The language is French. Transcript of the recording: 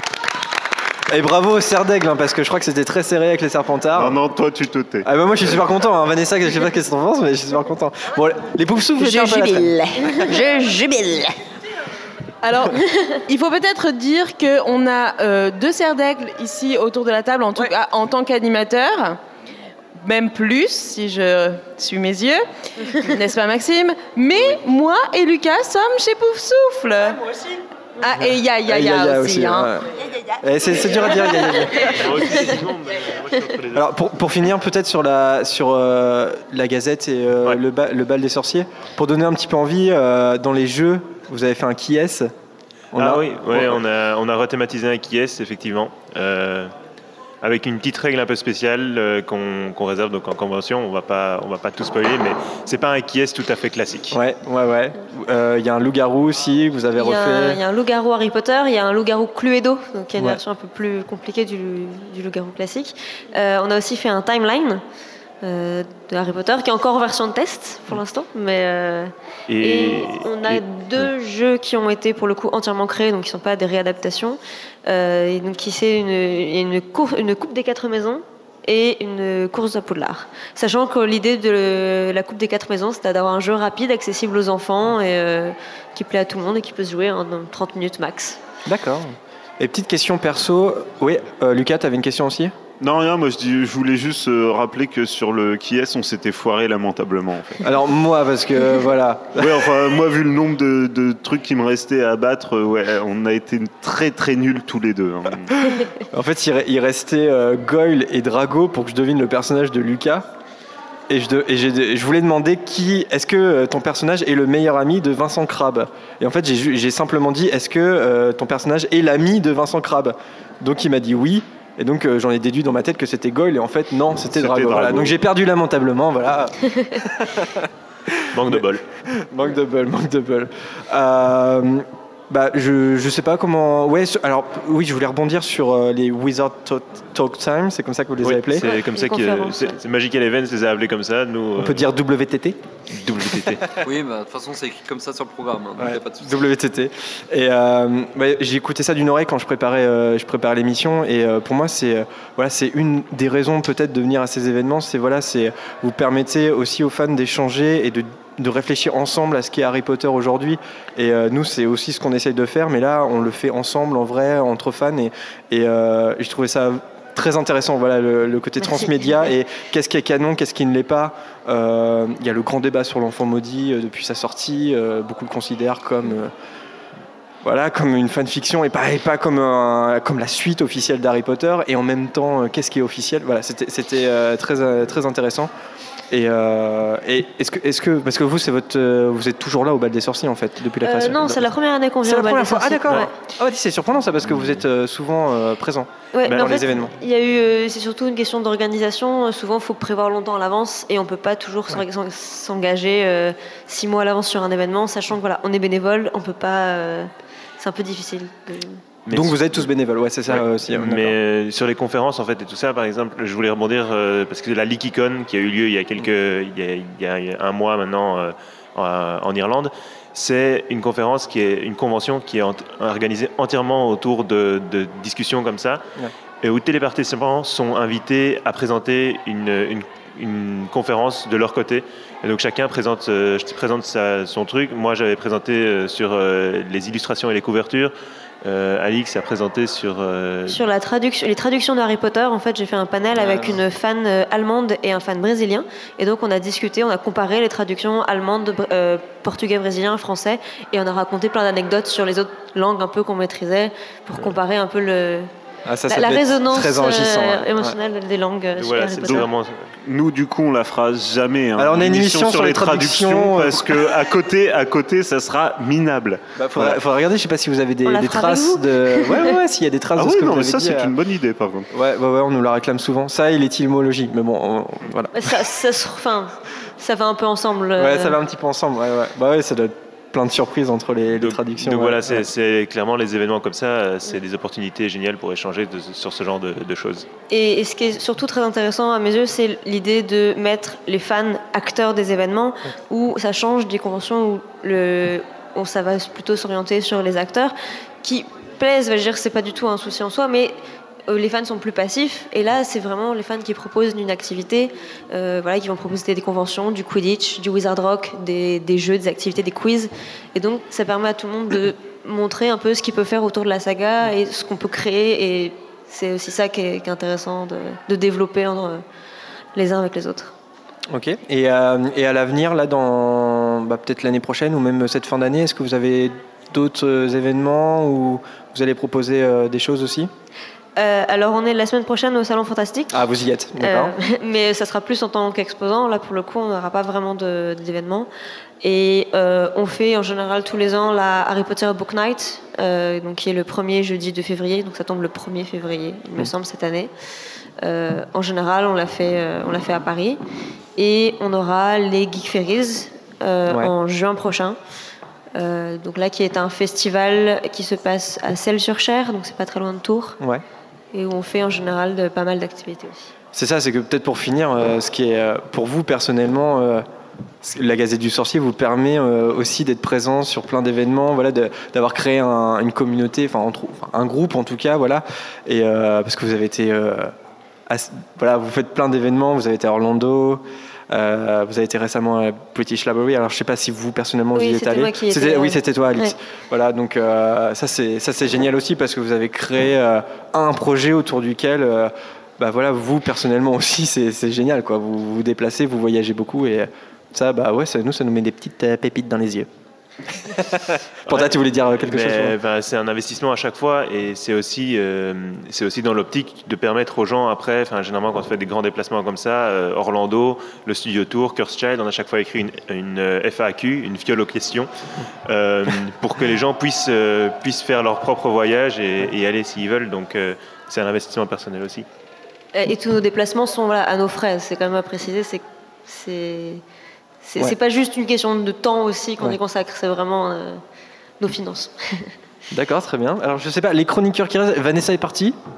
Et bravo au Serre d'Aigle, hein, parce que je crois que c'était très serré avec les Serpentards. Non, non, toi, tu te tais. Ah bah moi je suis super content, hein. Vanessa, je sais pas qu'est-ce que t'en penses, mais je suis super content. Bon, les poufs souffles, Je jubile. Je jubile. Alors, il faut peut-être dire qu'on a euh, deux serres d'aigle ici autour de la table, en tout cas en tant qu'animateur. Même plus, si je suis mes yeux, n'est-ce pas Maxime? Mais moi et Lucas sommes chez Pouf Souffle. moi aussi. Ah, et Ya Ya Ya aussi. hein. ouais. Eh, c'est c'est dur à dire, ya, ya, ya. Alors pour, pour finir peut-être sur la sur euh, la Gazette et euh, Ouais. le, ba- le bal des sorciers, pour donner un petit peu envie, euh, dans les jeux, vous avez fait un qui est On ah a- oui, ouais, on, a, on a rethématisé un qui est, effectivement. Euh, avec une petite règle un peu spéciale euh, qu'on qu'on réserve donc en convention. On va pas, on va pas tout spoiler, mais c'est pas un qui est tout à fait classique. Ouais, ouais, ouais. Euh, Il y a un loup-garou aussi vous avez Il y, a un, il refait. y a un loup-garou Harry Potter, il y a un loup-garou Cluedo, donc il y a une Ouais. version un peu plus compliquée du, du loup-garou classique. Euh, on a aussi fait un timeline euh, de Harry Potter, qui est encore en version de test pour l'instant, mais euh, et, on a et- deux jeux qui ont été pour le coup entièrement créés, donc qui ne sont pas des réadaptations. Euh, et donc qui c'est une, il y a une, cour- une coupe des quatre maisons et une course à Poudlard. Sachant que l'idée de la coupe des quatre maisons, c'était d'avoir un jeu rapide, accessible aux enfants et euh, qui plaît à tout le monde et qui peut se jouer en 30 minutes max. D'accord. Et petite question perso. Oui, euh, Lucas, t'avais une question aussi? Non, rien, moi je, dis, je voulais juste euh, rappeler que sur le qui est, on s'était foiré lamentablement en fait. Alors moi, parce que voilà. Ouais, enfin, moi, vu le nombre de, de trucs qui me restaient à battre, euh, ouais, on a été très très nuls tous les deux. hein. En fait, il, re- il restait euh, Goyle et Drago pour que je devine le personnage de Lucas. Et je, de- et j'ai- je voulais demander qui. Est-ce que ton personnage est le meilleur ami de Vincent Crabbe Et en fait, j'ai simplement dit est-ce que euh, ton personnage est l'ami de Vincent Crabbe Donc il m'a dit oui. Et donc euh, j'en ai déduit dans ma tête que c'était Goyle et en fait non, c'était C'était Drago. Voilà. Drago. Donc j'ai perdu lamentablement. Voilà. Manque de bol. manque de bol, manque de bol. Euh, Bah, je, je sais pas comment. Ouais, sur- alors oui, je voulais rebondir sur euh, les Wizard Talk, Talk Time, c'est comme ça que vous les Oui, avez appelés. c'est comme Les ça que ouais. Magical Events les a appelés comme ça. Nous, On peut dire WTT WTT. Oui, bah, de toute façon, c'est écrit comme ça sur le programme. hein, donc Ouais, y a pas de souci. WTT. Et euh, j'ai écouté ça d'une oreille quand je préparais, euh, je préparais l'émission. Et euh, pour moi, c'est euh, voilà, c'est une des raisons peut-être de venir à ces événements. C'est voilà, c'est vous permettez aussi aux fans d'échanger et de de réfléchir ensemble à ce qu'est Harry Potter aujourd'hui. Et euh, nous, c'est aussi ce qu'on essaye de faire. Mais là, on le fait ensemble, en vrai, entre fans. Et, et, euh, je trouvais ça très intéressant. Voilà, le, le côté Merci. transmédia et qu'est-ce qui est canon, qu'est-ce qui ne l'est pas. Euh, Il y a le grand débat sur l'enfant maudit euh, depuis sa sortie. Beaucoup le considèrent comme voilà, comme une fanfiction et pas, et pas comme, un- comme la suite officielle d'Harry Potter. Et en même temps, qu'est-ce qui est officiel? Voilà, c'était c'était, euh, très, très intéressant. Et, euh, et est-ce que, parce que vous, c'est votre, euh, vous êtes toujours là au bal des sorciers en fait depuis la Euh, création. non, c'est la première année qu'on C'est vient la au bal première des fois. Ah d'accord. Ouais. Ah ouais, c'est surprenant ça parce que vous êtes souvent euh, présent Ouais, Bah, dans les fait, événements. Il y a eu, c'est surtout une question d'organisation. Souvent, il faut prévoir longtemps à l'avance et on peut pas toujours s'en- s'en- s'engager six mois à l'avance sur un événement, sachant que voilà, on est bénévole, on peut pas. c'est un peu difficile. de- Mais Donc vous êtes tous bénévoles, ouais, c'est ça Ouais. aussi. ouais, Mais euh, sur les conférences en fait et tout ça, par exemple, je voulais rebondir euh, parce que la LeakyCon qui a eu lieu il y a quelques, il y a, il y un mois maintenant euh, en, en Irlande, c'est une conférence qui est une convention qui est organisée entièrement autour de, de discussions comme ça, Ouais. et où tous les participants sont invités à présenter une, une, une conférence de leur côté. Et donc chacun présente, euh, présente sa- son truc. Moi j'avais présenté euh, sur euh, les illustrations et les couvertures. Euh, Alix a présenté sur euh, Sur la traduction, les traductions de Harry Potter, en fait, j'ai fait un panel avec une fan euh, allemande et un fan brésilien. Et donc, on a discuté, on a comparé les traductions allemandes, euh, portugais, brésilien, français. Et on a raconté plein d'anecdotes sur les autres langues un peu qu'on maîtrisait pour comparer un peu le, Ah, ça, la, ça résonance très euh, ouais. émotionnelle des langues euh, voilà, vraiment. Nous, du coup, on la fera jamais. hein, Alors, on a une émission sur les traductions, euh, parce que à côté, à côté, ça sera minable. Bah, faudra, faudra regarder, je sais pas si vous avez des, traces de. Ouais, ouais, ouais, s'il y a des traces Ah de oui, ce que non, vous mais ça, dit, c'est euh, une bonne idée, par contre. Ouais, ouais, ouais, on nous la réclame souvent. Ça et l'étymologie, mais bon, on- voilà. Ça, ça, se- enfin, ça va un peu ensemble. Ouais, ça va un petit peu ensemble. Ouais, ouais. Bah ouais, ça doit être plein de surprises entre les, les Donc, traductions. donc ouais. voilà, c'est clairement les événements comme ça, euh, c'est des opportunités géniales pour échanger de- sur ce genre de, de choses. Et, et ce qui est surtout très intéressant à mes yeux, c'est l'idée de mettre les fans acteurs des événements, où ça change des conventions où, le, où ça va plutôt s'orienter sur les acteurs, qui plaisent, je veux dire, c'est pas du tout un souci en soi, mais les fans sont plus passifs, et là, c'est vraiment les fans qui proposent une activité, euh, voilà, qui vont proposer des conventions, du Quidditch, du Wizard Rock, des, jeux, des activités, des quiz, et donc ça permet à tout le monde de montrer un peu ce qu'il peut faire autour de la saga et ce qu'on peut créer, et c'est aussi ça qui est, intéressant de, développer les uns avec les autres. Ok. Et, euh, et à l'avenir, là, dans bah, peut-être l'année prochaine ou même cette fin d'année, est-ce que vous avez d'autres euh, événements où vous allez proposer euh, des choses aussi? Euh, alors on est la semaine prochaine au Salon Fantastique. Ah, vous y êtes, d'accord. Euh, mais ça sera plus en tant qu'exposant. Là, pour le coup, on n'aura pas vraiment d'événements. Et euh, on fait en général tous les ans la Harry Potter Book Night, donc qui est le premier jeudi de février. Donc ça tombe le 1er février, il me semble, cette année. En général, on l'a fait, on l'a fait à Paris. Et on aura les Geek Ferries Ouais. en juin prochain. Donc là, qui est un festival qui se passe à Celles-sur-Cher, donc c'est pas très loin de Tours, Ouais. Et où on fait en général pas mal d'activités aussi. C'est ça, c'est que peut-être pour finir, euh, ce qui est euh, pour vous personnellement, euh, la Gazette du Sorcier vous permet aussi d'être présent sur plein d'événements, voilà, d'avoir créé un- une communauté, enfin un groupe en tout cas, voilà, et parce que vous avez été, voilà, vous faites plein d'événements, vous avez été à Orlando. Euh, vous avez été récemment à British Library. Alors, je sais pas si vous personnellement vous y êtes allé. étais, oui, c'était toi, Alix. Ouais. Voilà, donc euh, ça c'est génial aussi parce que vous avez créé euh, un projet autour duquel, euh, bah voilà, vous personnellement aussi c'est c'est génial quoi. Vous vous déplacez, vous voyagez beaucoup et ça, bah ouais, ça, nous ça nous met des petites pépites dans les yeux. Panda, Ouais. tu voulais dire euh, quelque Mais, chose ben, c'est un investissement à chaque fois et c'est aussi, euh, c'est aussi dans l'optique de permettre aux gens après, enfin, généralement quand on fait des grands déplacements comme ça, euh, Orlando, le Studio Tour, Curse Child, on a à chaque fois écrit une, une, euh, FAQ, une fiole aux questions, euh, pour que les gens puissent, euh, puissent faire leur propre voyage et, et aller s'ils veulent. Donc euh, c'est un investissement personnel aussi. Et, et tous nos déplacements sont voilà, à nos frais. C'est quand même à préciser. C'est c'est Ouais. pas juste une question de temps aussi qu'on Ouais. y consacre. C'est vraiment euh, nos finances. D'accord, très bien. Alors je sais pas, les chroniqueurs qui restent, Vanessa est partie?